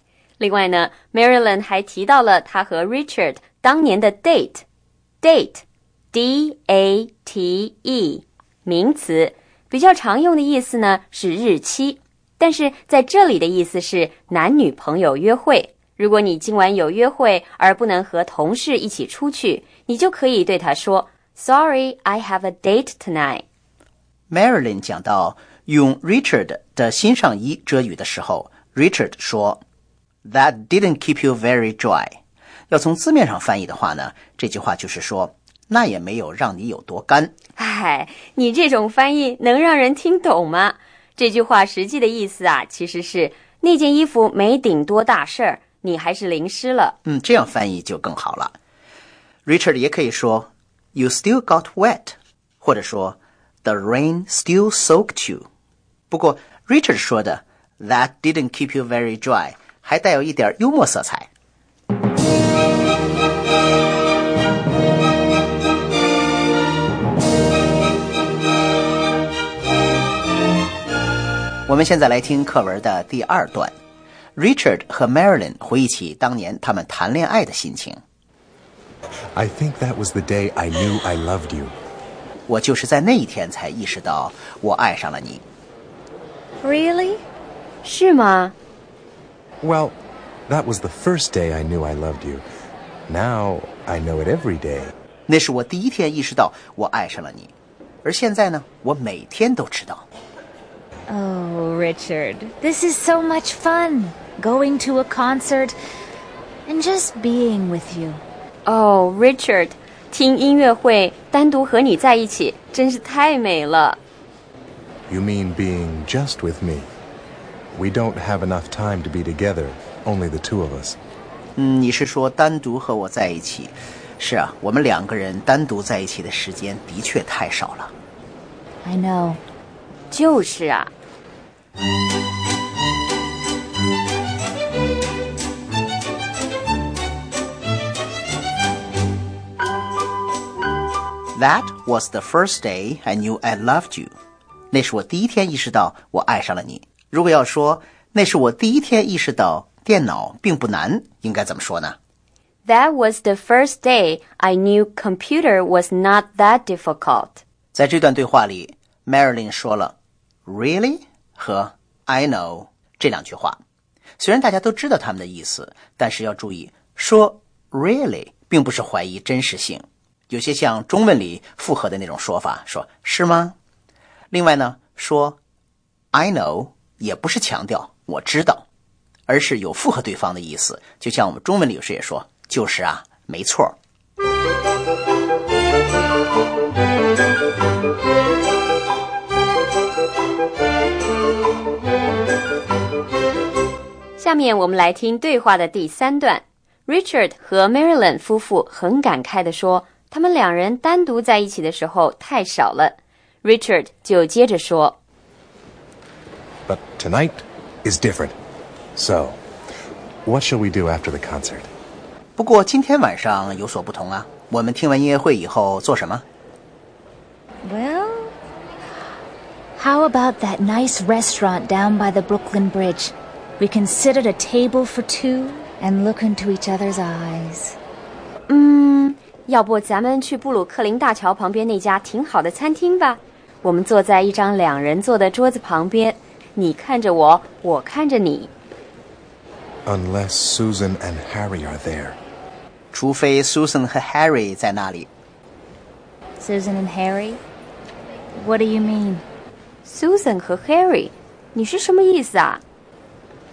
另外呢，Marilyn 还提到了他和 Richard 当年的 date，date，d a t e，名词，比较常用的意思呢是日期，但是在这里的意思是男女朋友约会。如果你今晚有约会而不能和同事一起出去，你就可以对他说：“Sorry, I have a date tonight。” Marilyn 讲到用 Richard 的新上衣遮雨的时候，Richard 说：“That didn't keep you very dry。”要从字面上翻译的话呢，这句话就是说，那也没有让你有多干。哎，你这种翻译能让人听懂吗？这句话实际的意思啊，其实是那件衣服没顶多大事儿，你还是淋湿了。嗯，这样翻译就更好了。Richard 也可以说 “You still got wet”，或者说 “The rain still soaked you”。不过 Richard 说的 “That didn't keep you very dry” 还带有一点幽默色彩。我们现在来听课文的第二段。Richard 和 Marilyn 回忆起当年他们谈恋爱的心情。I think that was the day I knew I loved you. 我就是在那一天才意识到我爱上了你。Really？是吗？Well, that was the first day I knew I loved you. Now I know it every day. 那是我第一天意识到我爱上了你，而现在呢，我每天都知道。Oh, Richard, this is so much fun. Going to a concert and just being with you. 哦、r i c h a r d 听音乐会，单独和你在一起，真是太美了。You mean being just with me? We don't have enough time to be together, only the two of us. 嗯，你是说单独和我在一起？是啊，我们两个人单独在一起的时间的确太少了。I know. 就是啊，That was the first day I knew I loved you。那是我第一天意识到我爱上了你。如果要说那是我第一天意识到电脑并不难，应该怎么说呢？That was the first day I knew computer was not that difficult. 在这段对话里，Marilyn 说了 “really” 和 I know 这两句话。虽然大家都知道他们的意思，但是要注意，说 really 并不是怀疑真实性，有些像中文里复合的那种说法，说是吗？另外呢，说 I know 也不是强调我知道，而是有附和对方的意思，就像我们中文里有时也说就是啊，没错。下面我们来听对话的第三段。Richard 和 Marilyn 夫妇很感慨地说：“他们两人单独在一起的时候太少了。Richard 就接着说：“But tonight is different. So, what shall we do after the concert?” 不过今天晚上有所不同啊。我们听完音乐会以后做什么？Well, how about that nice restaurant down by the Brooklyn Bridge? We can sit at a table for two and look into each other's eyes. 嗯，要不咱们去布鲁克林大桥旁边那家挺好的餐厅吧？我们坐在一张两人坐的桌子旁边，你看着我，我看着你。Unless Susan and Harry are there，除非 Susan 和 Harry 在那里。Susan and Harry，What do you mean？Susan 和 Harry，你是什么意思啊